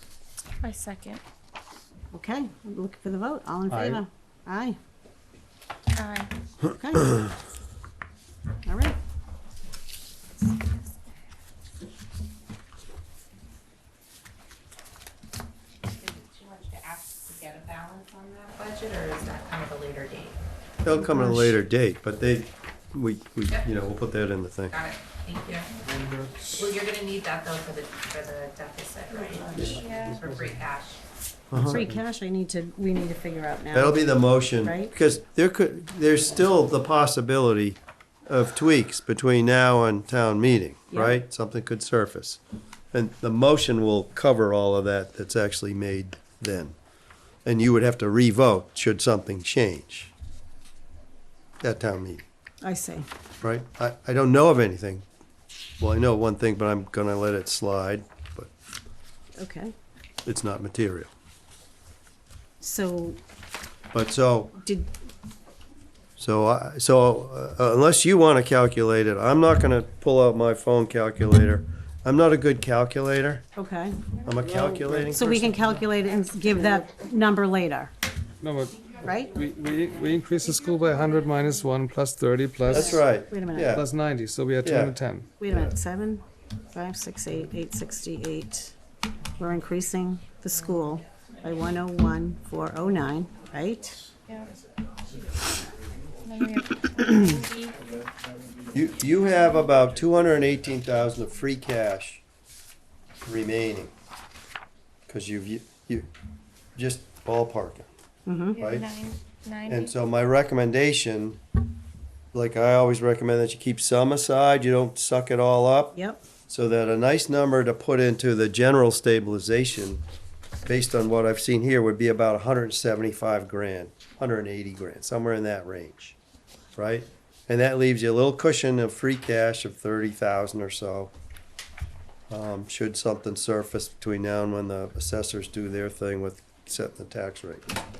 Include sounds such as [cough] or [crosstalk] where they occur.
I second. Okay, I'm looking for the vote. All in Aye. favor? Aye. Aye. [clears throat] Okay. All right. Is it too much to ask to get a balance on that budget, or is that kind of a later date? They'll come at a later date, but they, we, we, you know, we'll put that in the thing. Got it, thank you. Well, you're gonna need that though for the, for the deficit, right? Yeah. For free cash. Free cash, I need to, we need to figure out now. Uh-huh. That'll be the motion, Right. because there could, there's still the possibility of tweaks between now and town meeting, Yeah. right? Something could surface. And the motion will cover all of that that's actually made then. And you would have to revote should something change at town meeting, I see. right? I, I don't know of anything. Well, I know one thing, but I'm gonna let it slide, but Okay. it's not material. So But so, did, So, I- so uh, unless you want to calculate it, I'm not going to pull out my phone calculator. I'm not a good calculator. okay. I'm a calculating So we person. can calculate and give that number later, No, but right? we, we, we increased the school by 100 minus 1 plus 30 plus, That's right. Wait a minute. Yeah, plus 90. So we are Yeah. 210. Wait a minute, seven, five, six, eight, eight sixty-eight. We're increasing the school by one oh one, four oh nine, right? Yeah. Then we have forty. you, you have about two hundred and eighteen thousand of free cash remaining. Because you've, you, you, just ballparking. Mm-hmm. We have Right. nine- And Ninety. so my recommendation, like I always recommend that you keep some aside, you don't suck it all up. Yep, So that a nice number to put into the general stabilization, based on what I've seen here, would be about hundred and seventy-five grand, hundred and eighty grand, somewhere in that range, right? And that leaves you a little cushion of free cash of thirty thousand or so. Um, should something surface between now and when the assessors do their thing with setting the tax rate.